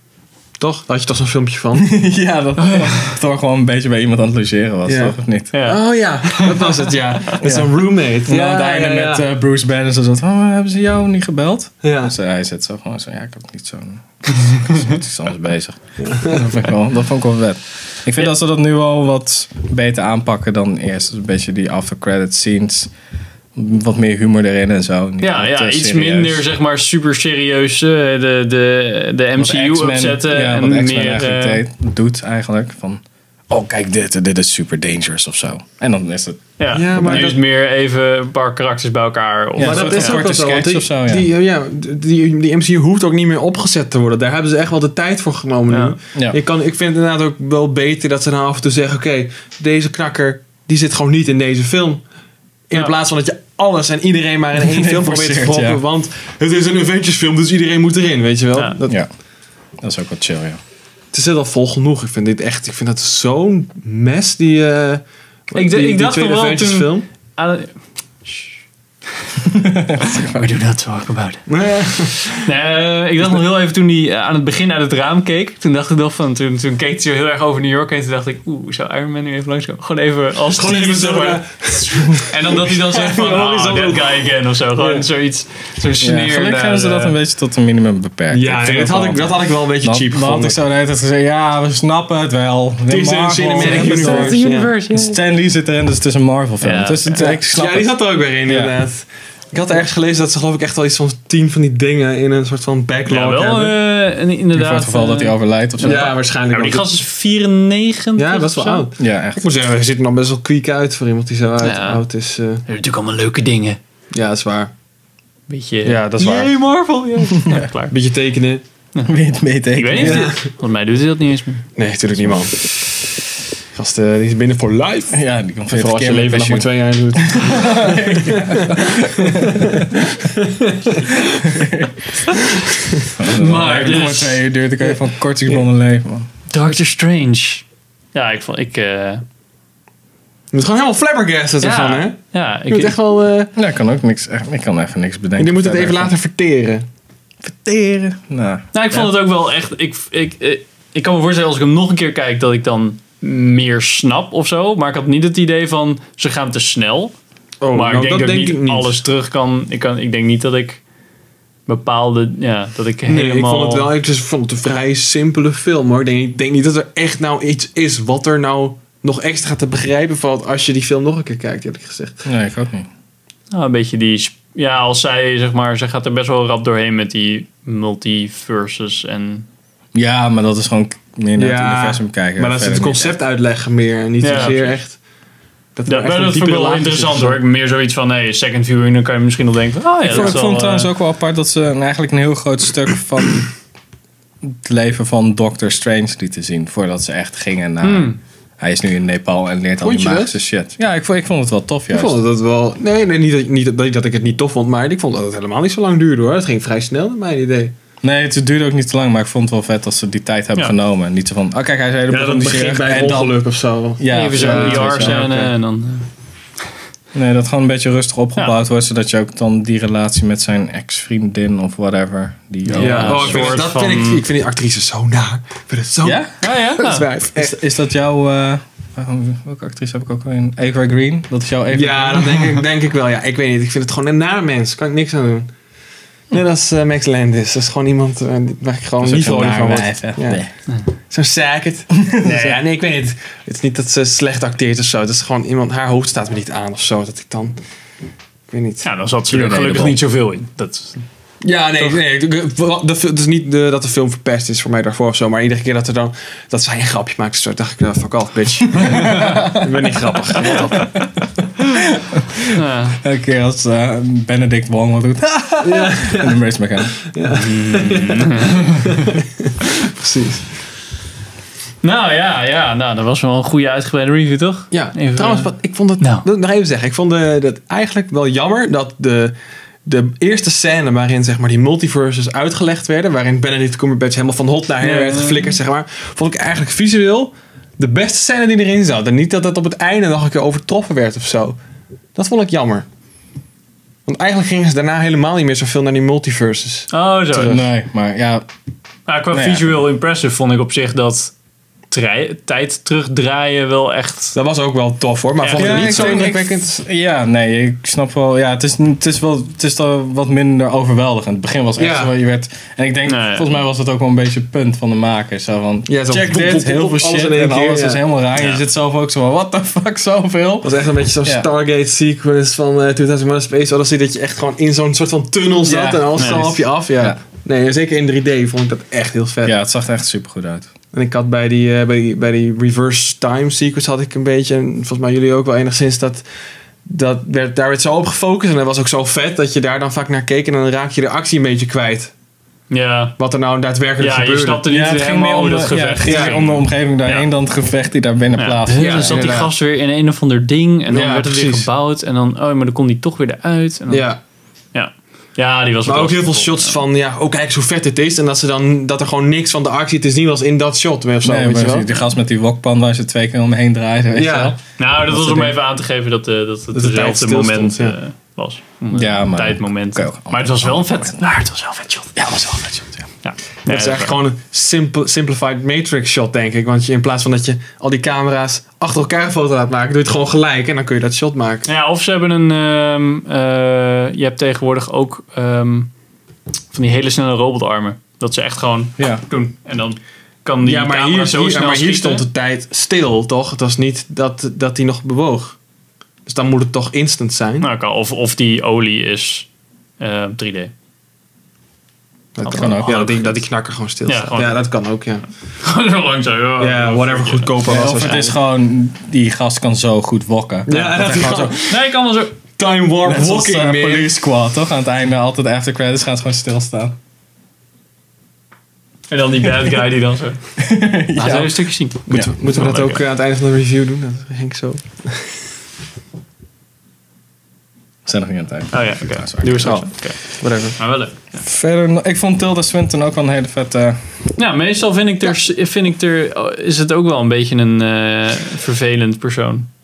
Toch? Daar had je toch zo'n filmpje van? ja, dat Thor gewoon een beetje bij iemand aan het logeren was, Ja. toch? Of niet? Oh, Ja. Oh ja, dat was het, ja. Met zo'n roommate. En dan aan het einde met eh, Bruce Banner zo zat, oh, hebben ze jou niet gebeld? Ja. Dus eh, hij zit zo gewoon zo, ja, ik heb niet zo'n... ik was met iets anders bezig. Dat, vind ik wel, dat vond ik wel vet. Ik vind dat ze dat nu al wat beter aanpakken dan eerst. Dus een beetje die after credit scenes. Wat meer humor erin en zo. Niet Ja, al ja te iets eh, serieus. minder zeg maar super serieus eh, de, de, de Wat MCU X-Men- opzetten. Ja, wat en X-Men meer, eigenlijk eh, deed- doet eigenlijk. Van, oh kijk dit, en dit is super dangerous of zo. En dan is het... Ja, Ja, maar maar nu dat- is meer even een paar karakters bij elkaar. Of Ja, Maar een soort dat is van ook wel korte zo. want sketch die, of zo, ja. Die, eh, ja, die, die MCU hoeft ook niet meer opgezet te worden. Daar hebben ze echt wel de tijd voor genomen Ja. nu. Ja. Ik, kan, ik vind het inderdaad ook wel beter dat ze dan af en toe zeggen... oké, deze knakker die zit gewoon niet in deze film. In Ja. plaats van dat je alles en iedereen maar in één film probeert te Forceert, proppen. ja. Want het is een Avengers film, dus iedereen moet erin, weet je wel. Ja. Dat, Ja, dat is ook wel chill, ja. Het is al vol genoeg. Ik vind dit echt... Ik vind dat zo'n mes, die... eh, dacht- die- ik die dacht tweede nog wel Avengers toen- film. Ah, shh. We do not talk about it. Nee, eh, ik dacht nog heel even toen hij eh, aan het begin uit het raam keek. Toen dacht ik nog van, toen, toen keek hij zo heel erg over New York heen. Toen dacht ik, oeh, zou Iron Man nu even langskomen? Gewoon even als Gewoon team, even zo, zeg maar. En dan dat hij dan zegt van, Ja, ah, horizon. that guy again of zo. Gewoon Ja. zoiets, zo'n sneer. Ja, gelukkig naar, hebben ze dat eh, een beetje tot een minimum beperkt. Ja, nee, dat, had ik, dat had ik wel een beetje Dan, cheap dan had gevonden. ik zo de hele tijd gezegd, ja, we snappen het wel. Het is een cinematic universe. The universe, ja. Stan Lee zit erin, dus het is een Marvel film. Ja. dus het, ik snap Ja, die het. zat er ook weer in, Ja. inderdaad. Ik had ergens gelezen dat ze geloof ik echt al iets van tien van die dingen in een soort van backlog Ja, wel hebben. eh, een- Voor het inderdaad. geval dat hij eh, overlijdt of zo. ja, ja, waarschijnlijk. maar die ook. gast is 94 ja, best wel of zo. oud. Ja, echt. Ik moet zeggen, hij ziet er nog best wel kwiek uit voor iemand die zo uit, Ja. oud is. eh. We hebben natuurlijk allemaal leuke dingen. ja, dat is waar. Beetje... Ja, dat is waar. Yay, Marvel! Ja, Ja, klaar. Beetje tekenen. Wil je het meetekenen? Ik weet niet of Ja. dit... Volgens mij doet hij dat niet eens meer. Nee, natuurlijk niet, man. Gast, eh, die is binnen voor life. Ja, die komt Vooral veertig als je keer met leven nog pensioen. maar twee jaar doet. Maar Als het maar dus- twee uur duurt, dan kan je van kortingsbonnen leven, man. Doctor Strange. Ja, ik vond... Ik, eh, Je moet gewoon helemaal flabbergasted ja, ervan, hè? Je Ja, ik, moet echt wel... eh, Ja, ik kan ook niks, echt- ik kan even niks bedenken. je moet het verder. even laten verteren. verteren. Nou, nou, ik vond het ook wel echt... Ik, ik, ik, ik kan me voorstellen als ik hem nog een keer kijk dat ik dan meer snap of zo. Maar ik had niet het idee van ze gaan te snel. Oh, maar nou, ik denk dat ik niet alles terug kan. Ik, kan. ik denk niet dat ik bepaalde... Ja, dat ik Nee, helemaal... ik vond het wel ik dus vond het een vrij simpele film hoor. Ik denk, ik denk niet dat er echt nou iets is wat er nou nog extra te begrijpen valt als je die film nog een keer kijkt, eerlijk gezegd. nee, ik ook niet. Nou, een beetje die... sp- Ja, als zij, zeg maar... Ze gaat er best wel rap doorheen met die multiverses en... Ja, maar dat is gewoon meer naar het universum kijken. Maar dat is Verder het niet concept uitleggen meer en niet Ja, zozeer precies. echt. Dat er Ja, echt maar een dat vond ik diepere wel laag is. interessant hoor. Ik Meer zoiets van, nee, second viewing, dan kan je misschien nog denken van, ah ja, dat Ik vond, is wel, ik vond eh, trouwens ook wel apart dat ze een- eigenlijk een heel groot stuk van het leven van Doctor Strange lieten zien. Voordat ze echt gingen naar... Hmm. Hij is nu in Nepal en leert al Vond die je dat? magische shit. Ja, ik vond, ik vond het wel tof Ik juist. vond dat wel. Nee, nee niet, dat, niet, dat, niet dat ik het niet tof vond, maar ik vond dat het helemaal niet zo lang duurde hoor. Het ging vrij snel, naar mijn idee. Nee, het duurde ook niet te lang, maar ik vond het wel vet dat ze die tijd hebben Ja. genomen. Niet zo van, oh kijk, hij is helemaal Ja, dat van die begint chirurg Bij en een dan- ongeluk of zo. Ja, even zo'n eh, ja, VR ja, scène oké. en dan... Nee, dat gewoon een beetje rustig opgebouwd wordt, zodat je ook dan die relatie met zijn ex-vriendin of whatever. Die Ja. ook- Ja. oh, ik vind, soort dat vind ik, van- ik vind die actrice zo naar. Ik vind het zo. Ja? Ja, nou. Ah. ja. Dat is waar. Is, is dat jouw. eh, welke actrice heb ik ook in? Ava Green? Dat is jouw Ava Ja, dat denk ik, denk ik wel. Ja, ik weet niet. Ik vind het gewoon een naar mens. Kan ik niks aan doen. Net als eh, Max Landis. Dat is gewoon iemand eh, die- waar ik gewoon niet vrolijk van word. Ja. Zo'n sacket. Nee, ja, nee, ik weet niet. Het is niet dat ze slecht acteert of zo. Het is gewoon iemand... Haar hoofd staat me niet aan of zo. Dat ik dan... Ik weet niet. Ja, dan zat ze er Iedereen gelukkig erop. niet zoveel in. Dat, Ja, nee, nee de- de- de- het is niet de, dat de film verpest is voor mij daarvoor of zo. Maar iedere keer dat, er dan, dat zij een grapje maakt, zo, dacht ik, eh, fuck off, bitch. ik ben niet grappig. ja. Elke keer als eh, Benedict Wong wat doet. En dan race elkaar. Precies. Nou ja, ja, nou, dat was wel een goede uitgebreide review, toch? Ja, Even, trouwens, eh, wat, ik vond het. nou. dat- Nog even zeggen. Ik vond eh, dat eigenlijk wel jammer dat de, de eerste scène waarin zeg maar, die multiverses uitgelegd werden. waarin Benedict Cumberbatch helemaal van hot naar her Ja. werd geflikkerd, zeg maar. vond ik eigenlijk visueel de beste scène die erin zat. En niet dat dat op het einde nog een keer overtroffen werd of zo. Dat vond ik jammer. Want eigenlijk gingen ze daarna helemaal niet meer zoveel naar die multiverses. Oh, zo. Dus, Nee, maar ja. Maar qua Nou ja. visual impressive vond ik op zich dat trei- tijd terugdraaien wel echt... Dat was ook wel tof hoor, maar Ja. vond ik Ja, niet ik zo denk- ik- indrukwekkend. Ja, nee, ik snap wel. Ja, het is, het is, wel, het is dan wat minder overweldigend. Het begin was echt Ja. zo, je werd... En ik denk, Nee, ja. volgens mij was dat ook wel een beetje het punt van de maker. Zo van, Ja, zo check boep, boep, dit, boep, heel veel alles shit in één en keer, alles ja. is helemaal raar. Ja. Je zit zelf ook zo van, what the fuck, zoveel? Dat was echt een beetje zo'n Ja. Stargate sequence van eh 2001 Space Odyssey. Dat je echt gewoon in zo'n soort van tunnel zat Ja. en alles Nee, kwam dat op je af. Ja. Ja. Nee, zeker in 3D vond ik dat echt heel vet. Ja, het zag er echt supergoed uit. En ik had bij die, eh, bij die, bij die reverse time sequence had ik een beetje, en volgens mij jullie ook wel enigszins, dat, dat werd, daar werd zo op gefocust. En dat was ook zo vet dat je daar dan vaak naar keek en dan raak je de actie een beetje kwijt. Ja. Wat er nou daadwerkelijk Ja, je gebeurde. snapte niet Ja, het ging meer helemaal om hoe de, dat ja, het gevecht ging ging. meer om de omgeving daarheen Ja. dan het gevecht die daar binnen Ja, plaatsvindt. dan zat die inderdaad. gast weer in een of ander ding en dan Ja, werd het weer precies. gebouwd en dan, oh, maar dan kon die toch weer eruit. En dan, Ja. ja. Ja, die was Maar wel ook heel veel cool. shots van, ja, oh kijk eens hoe vet dit is. En dat, ze dan, dat er gewoon niks van de actie te zien was in dat shot. Of zo, Nee, weet je maar wel. die gast met die wokpan waar ze twee keer omheen draaiden. Weet Ja. je wel? Nou, dat Dat was soort om dingen. even aan te geven dat, eh, dat het de tijd hetzelfde stilstond, moment ja. eh, was. Ja, maar- Tijdmoment. Oké, ook. Maar het was wel een vet. Maar het was wel een vet shot. Ja, dat was wel vet shot, ja. Ja. Dat is eigenlijk gewoon een simple, simplified matrix shot, denk ik. Want je, in plaats van dat je al die camera's achter elkaar een foto laat maken, doe je het gewoon gelijk en dan kun je dat shot maken. Nou Ja, of ze hebben een. ehm, eh, je hebt tegenwoordig ook ehm, van die hele snelle robotarmen. Dat ze echt gewoon Ja. doen. En dan kan die ja, maar camera hier, zo hier- snel maar hier schieten. stond de tijd stil, toch? Het was niet dat, dat die nog bewoog. Dus dan moet het toch instant zijn. Nou, kan, of, of die olie is eh, 3D. dat kan ook. Ja, dat die, dat die knakker gewoon stil Ja, staat. gewoon- Ja, dat kan ook, ja. Gewoon zo lang zo. Ja, Ja, whatever goedkoper was. of het is waarschijnlijk. gewoon, die gast kan zo goed wokken. Ja, dat is gewoon Nee, ik kan wel zo. time warp Net zoals walking, eh, man. Police Squad, toch? Aan het einde altijd de after credits gaan ze gewoon stilstaan. En dan die bad guy die dan zo. Laten we een stukje zien. Moeten, we- moeten we dat Oh, ook lekker. eh, aan het einde van de review doen? Dat Henk zo. We zijn nog niet aan het einde. eh, Oh ja, oké. Ja, sorry. Doe we straks. Oh. Oké. Whatever. Maar wel leuk. Verder, no- ik vond Tilda Swinton ook wel een hele vette... eh, Ja, meestal vind ik er, vind ik er oh, is het ook wel een beetje een eh, vervelend persoon.